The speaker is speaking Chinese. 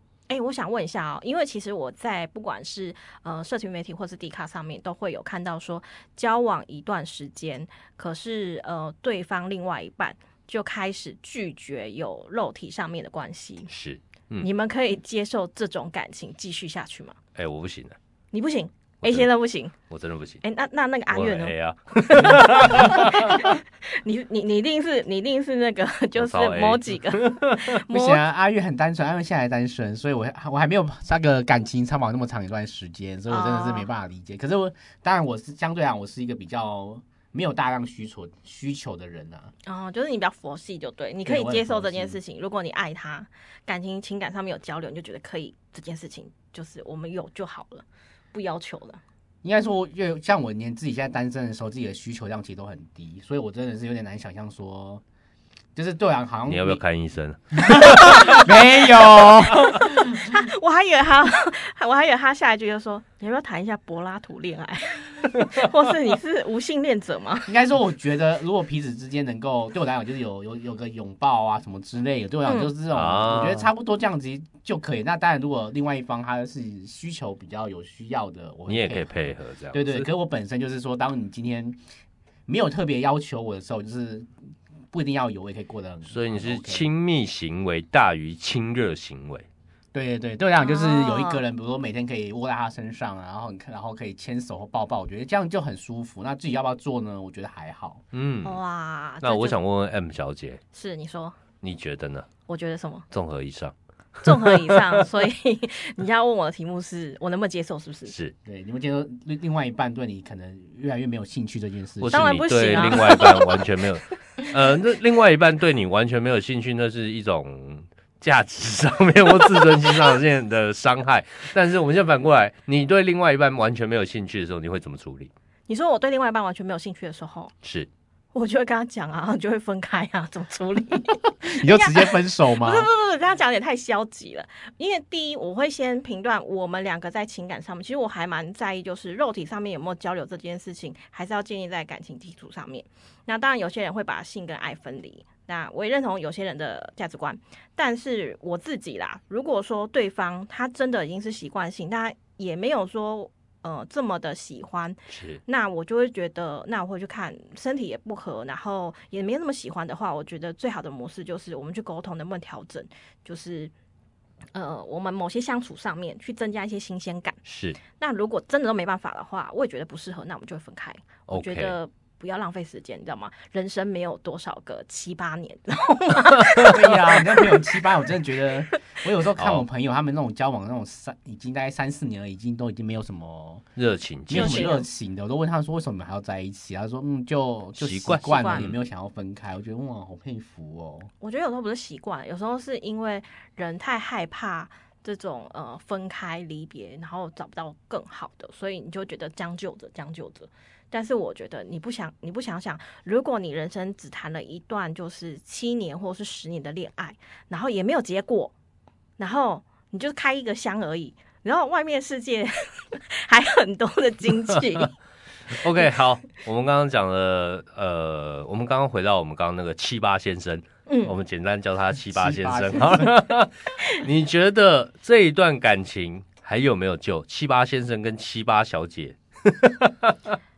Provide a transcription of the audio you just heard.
哎、我想问一下哦，因为其实我在不管是呃社群媒体或是 D 卡上面，都会有看到说交往一段时间，可是呃对方另外一半就开始拒绝有肉体上面的关系，是，嗯你们可以接受这种感情继续下去吗？哎、我不行了，你不行，我 A 真先的生不行，我真的不行。哎、那那那个阿我月很呢？ A 啊，你你你一定是你一定是那个就是超 A 某几 个不某行啊，阿月很单纯，阿月现在还单身，所以我我还没有那个感情参访那么长一段时间，所以我真的是没办法理解。可是我当然我是相对来讲，我是一个比较没有大量需求需求的人啊。哦，就是你比较佛系就对，你可以对我很接受佛这件系事情。如果你爱他，感情情感上面有交流，你就觉得可以这件事情就是我们有就好了，不要求了。 应该说，越像我连自己现在单身的时候，自己的需求量其实都很低，所以我真的是有点难想象说，就是对啊，好像你要不要看医生？没有？我还以为他， 我还以为他下一句就说：“你要不要谈一下柏拉图恋爱？ 或是你是无性恋者吗应该说，我觉得如果彼此之间能够对我来讲就是有有有个拥抱啊什么之类的，对我来讲就是这种，嗯啊我觉得差不多这样子就可以。那当然，如果另外一方他是需求比较有需要的，我会你也可以合配合这样。对对，可是我本身就是说，当你今天没有特别要求我的时候，就是不一定要有，我也可以过得很。所以你是很 OK 亲密行为大于亲热行为。对对对，对我来讲就是有一个人，比如说每天可以窝在他身上，啊然后你看，然后可以牵手或抱抱，我觉得这样就很舒服。那自己要不要做呢？我觉得还好。嗯？”，哇，这那哦就我想问问 M 小姐，是你说，你觉得呢？我觉得什么？综合以上综合以上， 所以你要问我的题目是我能不能接受，是不是？是，对，你会接受另另外一半对你可能越来越没有兴趣这件事或情当。是然你不行对啊另外一半完全没有，呃，那另外一半对你完全没有兴趣，那是一种价值上面或自尊心上面的伤害。但是我们现在反过来，你对另外一半完全没有兴趣的时候，你会怎么处理？你说我对另外一半完全没有兴趣的时候，是我就会跟他讲啊，就会分开啊，怎么处理？你就直接分手吗不是不是不是，跟他讲有点太消极了。因为第一，我会先评断我们两个在情感上面，其实我还蛮在意，就是肉体上面有没有交流这件事情，还是要建立在感情基础上面。那当然，有些人会把性跟爱分离。那我也认同有些人的价值观，但是我自己啦，如果说对方他真的已经是习惯性，他也没有说呃这么的喜欢，是，那我就会觉得，那我会去看身体也不合，然后也没那么喜欢的话，我觉得最好的模式就是我们去沟通能不能调整，就是呃，我们某些相处上面去增加一些新鲜感。是那如果真的都没办法的话，我也觉得不适合，那我们就会分开。我觉 OK。得不要浪费时间，你知道吗？人生没有多少个七八年， 对呀、你那朋友七八，我真的觉得， 我有时候看我哦朋友他们那种交往那种三，已经大概三四年了，已经都已经没有什么热情没有渐什起么热情的，我都问他说为什么你们还要在一起？他说嗯，就就习习惯惯习了，惯也没有想要分开。我觉得哇，好佩服哦。我觉得有时候不是习惯，有时候是因为人太害怕这种呃分开离别，然后找不到更好的，所以你就觉得将就着，将就着。但是我觉得你不想，你不想想，如果你人生只谈了一段就是七年或是十年的恋爱，然后也没有结果，然后你就开一个箱而已，然后外面世界 还很多的惊奇， OK，好，我们刚刚讲了，呃，我们刚刚回到我们刚刚那个七八先生，我嗯，们简单叫他七八先生。七好了， 你觉得这一段感情还有没有救？七八先生跟七八小姐，